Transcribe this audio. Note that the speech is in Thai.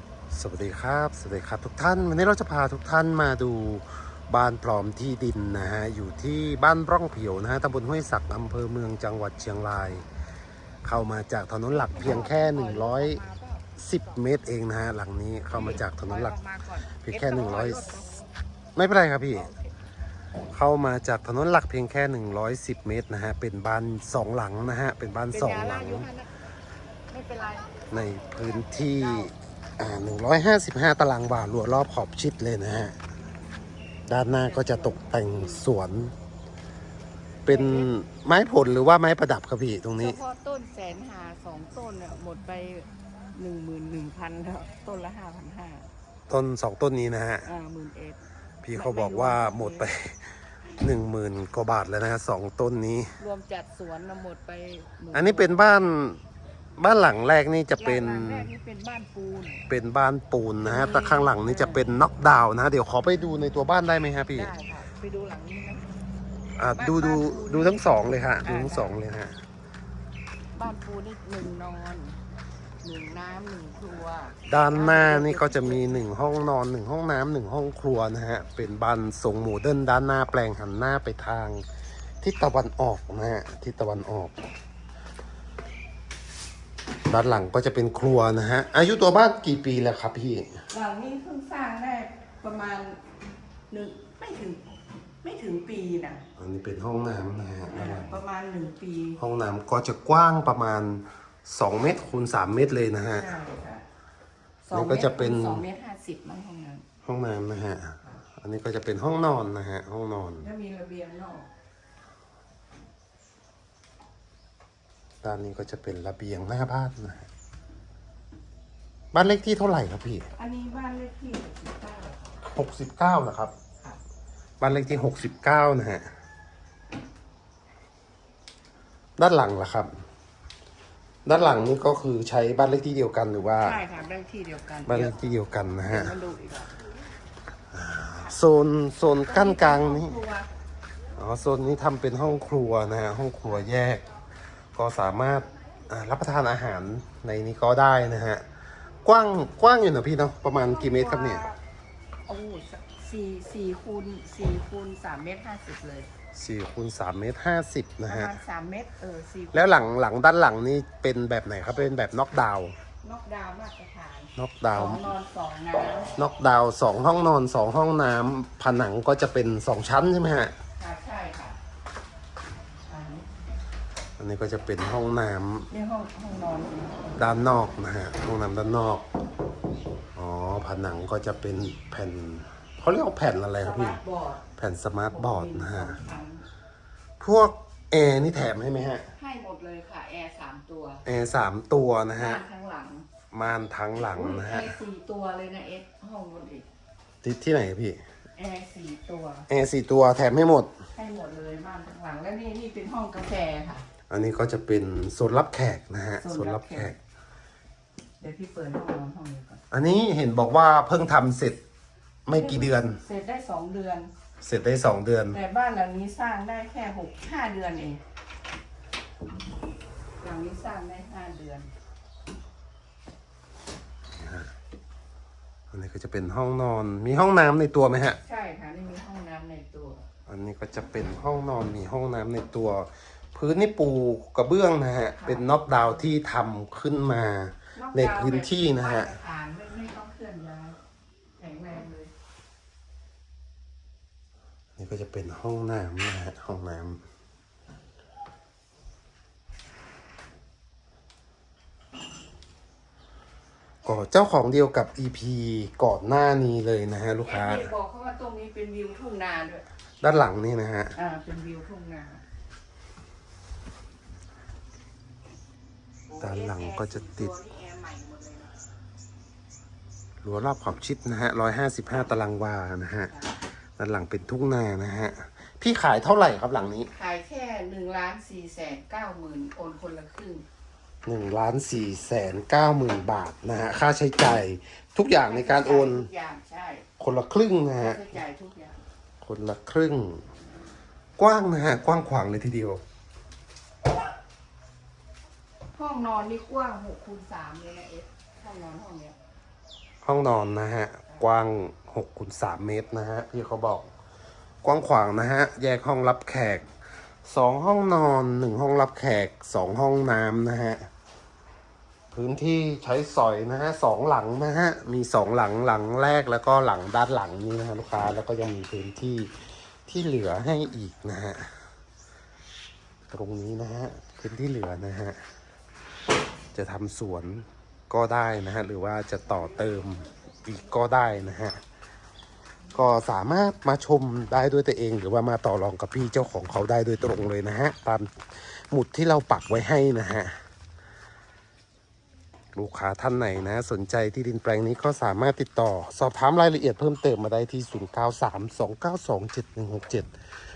สวัสดีครับ สวัสดีครับทุกท่าน วันนี้เราจะพาทุกท่านมาดูบ้านปลอมที่ดินนะฮะ อยู่ที่บ้านร่องเผียวนะฮะตำบลห้วยศักดิ์อำเภอเมืองจังหวัดเชียงราย เข้ามาจากถนนหลักเพียงแค่ 110 เมตรเองนะฮะ หลังนี้เข้ามาจากถนนหลักเพียงแค่ 100 ไม่เป็นไรครับพี่ เข้ามาจากถนนหลักเพียงแค่ 110 เมตรนะฮะ เป็นบ้านสองหลังนะฮะ เป็นบ้านสองหลังไม่เป็นไรในพื้นที่อ่า 155 ตารางวารั้วรอบขอบชิดเลยนะฮะ ด้านหน้าก็จะตกแต่งสวน เป็นไม้ผลหรือว่าไม้ประดับครับพี่ตรงเฉนี้ พาะต้นแสนหาสองต้นเนี่ยหมดไปหนึ่งหมื่นหนึ่งพันต้นละห้าพันห้าต้นสองต้นนี้นะฮะ อ่าหมื่นเอ็ดพี่เขาบอกว่าหมดไปหนึ่งหมื่นกว่าบาทแล้วนะฮะสองต้นนี้ รวมจัดสวนนะหมดไปหมื่อันนี้เป็นบ้าน บ้านหลังแรกนี่จะเป็น หลังแรกนี่เป็นบ้านปูนเป็นบ้านปูนนะฮะ แต่ข้างหลังนี่จะเป็นน็อกดาวน์นะฮะ เดี๋ยวขอไปดูในตัวบ้านได้ไหมฮะพี่ ได้ค่ะไปดูหลังนี้นะ อ่าบ้านดูดูบ้านปูนดูทั้งสองเลยฮะ ดูอ่าทั้งสองเลยฮะ บ้านปูนนี่หนึ่งนอนหนึ่งน้ำหนึ่งครัวด้านหน้านี่ก็จะมีหนึ่งห้องนอนหนึ่งห้องน้ำหนึ่งห้องครัวนะฮะ เป็นบ้านทรงโมเดิร์นด้านหน้าแปลงหันหน้าไปทางทิศตะวันออกนะฮะ ทิศตะวันออก ด้านหลังก็จะเป็นครัวนะฮะ อายุตัวบ้านกี่ปีแล้วครับพี่ หลังนี้เพิ่งสร้างได้ประมาณหนึ่งไม่ถึง ไม่ถึงปีนะอันนี้เป็นห้องน้ำนะฮะด้านหลังประมาณหนึ่งปีห้องน้ำก็จะกว้างประมาณ2เมตรคูณ3เมตรเลยนะฮะ ใช่ค่ะนี่ก็จะเป็น สองเมตรห้าสิบมั้งห้องนั้นห้องน้ำนะฮะ อันนี้ก็จะเป็นห้องนอนนะฮะ ห้องนอนแล้วมีระเบียงนอก ด้านนี้ก็จะเป็นระเบียงหน้าบ้านนะฮะบ้านเลขที่เท่าไหร่ครับพี่อันนี้บ้านเลขที่สิบเก้าหกสิบเก้าเหรอครับครับบ้านเลขที่หกสิบเก้านะฮะ ด้านหลังล่ะครับ ด้านหลังนี่ก็คือใช้บ้านเลขที่เดียวกันหรือว่า ใช่ค่ะบ้านเลขที่เดียวกันบ้านเลขที่เดียวกันนะเดี๋ยฮะวมาดูอีกอะโซนโซนกั้นกลางนี้ ครัวอ๋อ โซนนี้ทำเป็นห้องครัวนะฮะ ห้องครัวแยก ก็สามารถอ่ารับประทานอาหารในนี้ก็ได้นะฮะ กว้างกว้างอยู่นะพี่เนาะประมาณกี่เมตรครับเนี่ยโอ้สักสี่สี่คูณสี่คูณสามเมตรห้าสิบเลยสี่คูณสามเมตรห้าสิบปนะระฮะมาณสามเมตรเออสี่แล้วหลังหลังด้านหลังนี่เป็นแบบไหนครับเป็นแบบน็อกดาวน์นอกดาวน์มาตรฐานน็อกดาสวองน์นอนสองน้น็อกดาวน์สองห้องนอนสองห้องน้ำผนังก็จะเป็นสองชั้นใช่ไหมฮะำค่ะใช่ค่ะอันนี้ อันนี้ก็จะเป็นห้องน้ำนี่ห้องห้องนอนด้านนอกนะฮะห้องน้ำด้านนอก อ๋อผนังก็จะเป็นแผ่นเขาเรียกว่าแผ่นอะไรครับพี่สมาร์ทบอร์ดแผ่นสมาร์ทบอร์ดนะฮะสองชั้นพวกแอร์นี่แถมให้ไหมฮะ ให้หมดเลยค่ะ แอร์สามตัว แอร์สามตัวนะฮะบ้านข้างหลังม่านทั้งหลังนะแอฮะร์สี่ตัวเลยนะเอสห้องบนอีกติดที่ไหนพี่ แอร์สี่ตัว แอร์สี่ตัวแถมให้หมด ให้หมดเลยบ้านข้างหลัง แล้วนี่นี่เป็นห้องกาแฟค่ะ อันนี้ก็จะเป็นโซนรับแขกนะฮะโซโซนนรัรับบแขแขกกเดี๋ยวพี่เปิดห้องนอนห้องนี้ก่อนอันนี้เห็นบอกว่าเพิ่งทำเสร็จไม่กี่เดือน เสร็จได้สองเดือน เสร็จได้สองเดือน แต่บ้านหลังนี้สร้างได้แค่หกห้าเดือนเองหลังนี้สร้างได้ห้าเดือน อันนี้ก็จะเป็นห้องนอน มีห้องน้ำในตัวไหมฮะ ใช่ค่ะนี่มีห้องน้ำในตัว อันนี้ก็จะเป็นห้องนอนมีห้องน้ำในตัว พื้นนี่ปูกระเบื้องนะฮะ เป็นน็อกดาวน์ที่ทำขึ้นมา ในพื้นที่นะฮะมาตรฐานไม่ไม่ต้องเคลื่อนย้ายแข็งแรงเลยนี่ก็จะเป็นห้องน้ำนะฮะ ห้องน้ำก็เจ้าของเดียวกับ EP ก่อนหน้านี้เลยนะฮะ ลูกค้าเห็นบอกเขาว่าตรงนี้เป็นวิวทุ่งนาด้วย ด้านหลังนี่นะฮะ อ่า เป็นวิวทุ่งนา ด้านหลังก็จะติดตัวนี่แอร์ใหม่หมดเลยนะรั้วรอบขอบชิดนะฮะร้อยห้าสิบห้าตารางวานะฮะด้านหลังเป็นทุ่งนานะฮะ พี่ขายเท่าไหร่ครับหลังนี้ ขายแค่หนึ่งล้านสี่แสนเก้าหมื่นโอนคนละครึ่งหนึ่งล้านสี่แสนเก้าหมื่นบาทนะฮะ ค่าใช้จ่ายทุกอย่างในการโอน ทุกอย่างใช่คนละครึ่งนะค่าฮะ ใช้จ่ายทุกอย่าง คนละครึ่ง กว้างนะฮะ กว้างขวางเลยทีเดียว ห้องนอนนี่กว้างหกคูณสามเลยนะเอสห้องนอนห้องเนี้ยห้องนอนนะฮะ กว้าง6คูณ3เมตรนะฮะ พี่เขาบอก กว้างขวางนะฮะ แยกห้องรับแขก 2 ห้องนอน 1 ห้องรับแขก 2 ห้องน้ำนะฮะ พื้นที่ใช้สอยนะฮะสองหลังนะฮะ มีสองหลังหลังแรกแล้วก็หลังด้านหลังนี้นะฮะลูกค้า แล้วก็ยังมีพื้นที่ที่เหลือให้อีกนะฮะ ตรงนี้นะฮะ พื้นที่เหลือนะฮะ จะทำสวนก็ได้นะฮะหรือว่าจะต่อเติมอีกก็ได้นะฮะก็สามารถมาชมได้ด้วยตัวเอง หรือว่ามาต่อรองกับพี่เจ้าของเขาได้โดยตรงเลยนะฮะตามหมุดที่เราปักไว้ให้นะฮะลูกค้าท่านไหนนะ สนใจที่ดินแปลงนี้ก็สามารถติดต่อ สอบถามรายละเอียดเพิ่มเติมมาได้ที่ 0932927167